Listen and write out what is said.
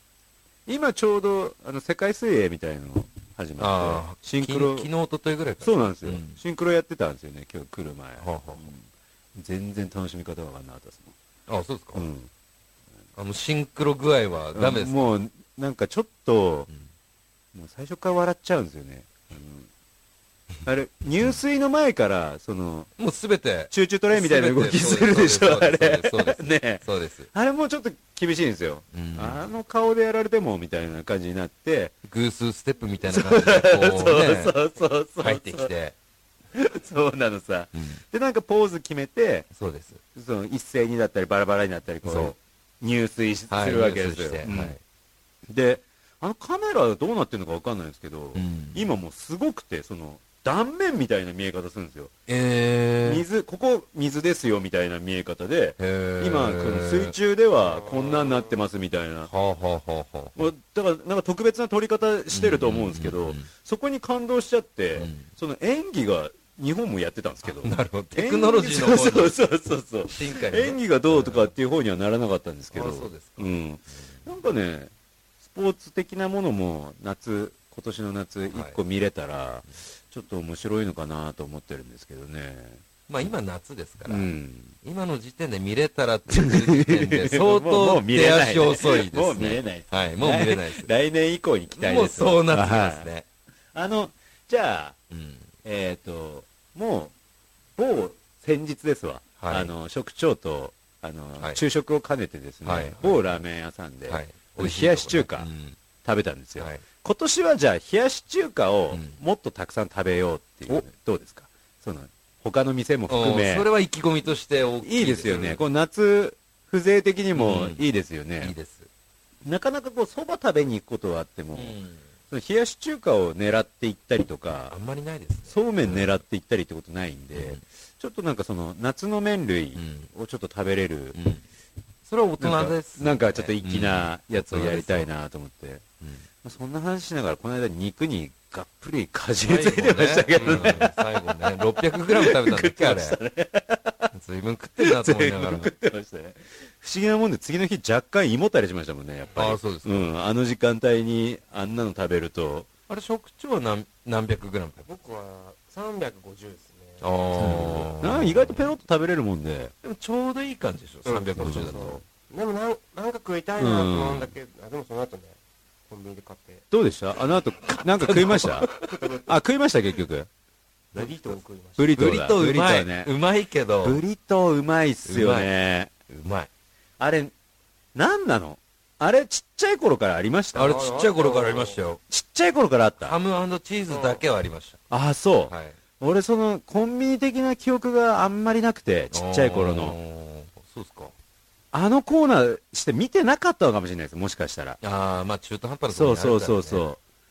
今ちょうどあの世界水泳みたいの始まっああて、シンクロき昨日、一昨日ぐらいかそうなんですよ、んシンクロやってたんですよね今日来る前、はあはあうん全然楽しみ方が分かんなかったですあ、そうですかもん、。うんあの、シンクロ具合はダメですかもうなんかちょっと、うんもう最初から笑っちゃうんですよね、うんあ れ入水の前からそのもうすべて。チューチュートレイみたいな動きするでしょあそうれですそうですそうですそうねえそうです。あれもちょっと厳しいんですよ、うんあの顔でやられてもみたいな感じになって、偶数ステップみたいな感じで、こ そううね、そうそうそう入ってきて。そうなのさうんでなんかポーズ決めてそうです。その一斉にだったりバラバラになったりこそうう入水しすはいるわけです入よ、水してうんはいであのカメラどうなってるのかわかんないですけど、うん今もうすごくてその断面みたいな見え方するんですよえー水ここ水ですよみたいな見え方でへー。今この水中ではこんなんなってますみたいなはあはあはあはあもうだからなんか特別な撮り方してると思うんですけうんうんどうんうんそこに感動しちゃって、うんその演技が日本もやってたんですけどなるほど。 テクノロジーの演技そ方うにそうそうそう進化にね演技がどうとかっていう方にはならなかったんですけど、あそうですかん、なんかね、スポーツ的なものも夏、今年の夏、一個見れたら、ちょっと面白いのかなと思ってるんですけどね、まあ今夏ですかうら、ん、今の時点で見れたらっていう時 点で、相もうもう当見れ手ない足遅いですね。もう見れないはい、もう見れないです。来年以降 に期待ですもうそうなってきますはいね。あのじゃあ、うん。えっ、と、もう、某先日ですわ、はいあの職長とあの、はい昼食を兼ねてですね、はい某ラーメン屋さんで、はい。俺冷やし中華うん食べたんですよ。はい。今年はじゃあ冷やし中華をうんもっとたくさん食べようっていう、おどうですかその他の店も含おめーそれは意気込みとして大きいいいですよねこの夏風情的にもいいですよね、いいです。なかなかこうそば食べに行くことはあっても、その冷やし中華を狙っていったりとあかんまりないですね。そうめん狙っていったりってことないんで、うんちょっとなんかその夏の麺類をちょっと食べれる、うんそれは大なん人かですね。なんかちょっと粋なやつをやりたいなと思って、うん。まあそんな話しながらこの間肉にがっぷりかじりついてましたけどね最後ね、うん最後ね、600グラム食べたんだっけ、あれ。 随分食ってんなと思いながら。食 ってましたね不思議なもんで次の日若干胃もたれしましたもんねやっぱりああ、そうですか。うん、あの時間帯にあんなの食べるとあれ、食長は何何百グラムだっけ僕は350ですね。あーな意外とペロッと食べれるもんで。でもちょうどいい感じでしょ、350だと。でもなん、なんか食いたいなと思うんだけど、あ、でもその後ね、コンビニで買って、どうでしたあの後、なんか食いま したあ、食いました結局。ブリトーを食いました。ブリトーブリだ。トーうまブリトーねい。うまいけど、ブうリトーうまいっすよね。まい。あれ、なんなのあれ、ちっちゃい頃からありましたあれ、ちっちゃい頃からありましたよ。ちっちゃい頃からあったハムチーズだけはありましああ、そた。う。はい。俺、その、コンビニ的な記憶があんまりなくて、ちっちゃい頃の。の。そうですか。あのコーナーして見てなかったのかもしれないです、もしかしたら。ああ、まあ中途半端なとこそろうにあるそうそうからねそ